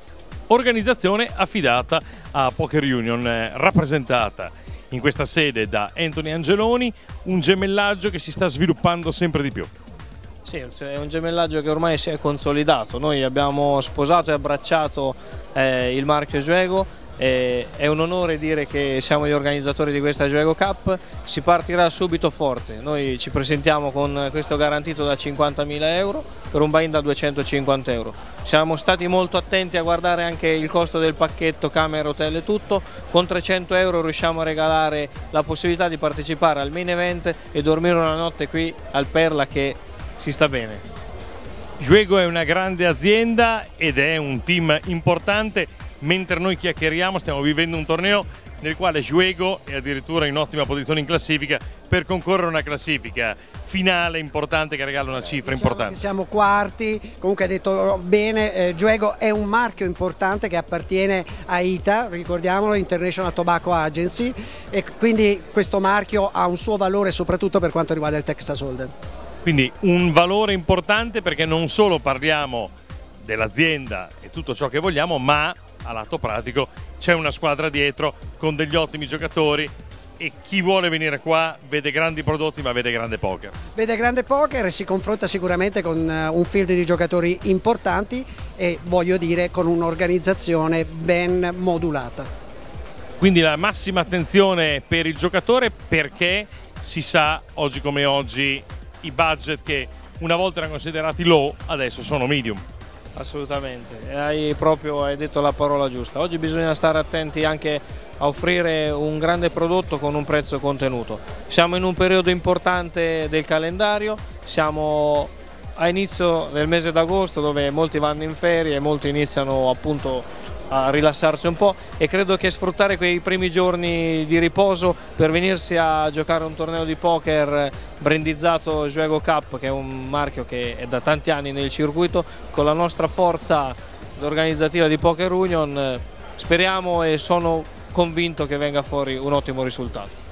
Organizzazione affidata a Poker Union, eh, rappresentata in questa sede da Anthony Angeloni, un gemellaggio che si sta sviluppando sempre di più. Sì, è un gemellaggio che ormai si è consolidato, noi abbiamo sposato e abbracciato eh, il marchio Juego e è un onore dire che siamo gli organizzatori di questa Juego Cup, si partirà subito forte, noi ci presentiamo con questo garantito da 50.000 euro per un buy-in da 250 euro. Siamo stati molto attenti a guardare anche il costo del pacchetto, camera, hotel e tutto, con 300 euro riusciamo a regalare la possibilità di partecipare al main event e dormire una notte qui al Perla che si sta bene. Juego è una grande azienda ed è un team importante mentre noi chiacchieriamo stiamo vivendo un torneo nel quale Juego è addirittura in ottima posizione in classifica per concorrere a una classifica finale importante che regala una cifra diciamo importante. Siamo quarti, comunque hai detto bene, eh, Juego è un marchio importante che appartiene a ITA, ricordiamolo, International Tobacco Agency e quindi questo marchio ha un suo valore soprattutto per quanto riguarda il Texas Hold'em. Quindi un valore importante perché non solo parliamo dell'azienda e tutto ciò che vogliamo, ma a lato pratico c'è una squadra dietro con degli ottimi giocatori e chi vuole venire qua vede grandi prodotti ma vede grande poker. Vede grande poker e si confronta sicuramente con eh, un field di giocatori importanti e voglio dire con un'organizzazione ben modulata. Quindi la massima attenzione per il giocatore perché si sa oggi come oggi i budget che una volta erano considerati low adesso sono medium. Assolutamente, hai proprio hai detto la parola giusta. Oggi bisogna stare attenti anche a offrire un grande prodotto con un prezzo contenuto. Siamo in un periodo importante del calendario, siamo a inizio del mese d'agosto dove molti vanno in ferie e molti iniziano appunto a rilassarsi un po' e credo che sfruttare quei primi giorni di riposo per venirsi a giocare un torneo di poker brandizzato Juego Cup che è un marchio che è da tanti anni nel circuito con la nostra forza organizzativa di Poker Union speriamo e sono convinto che venga fuori un ottimo risultato.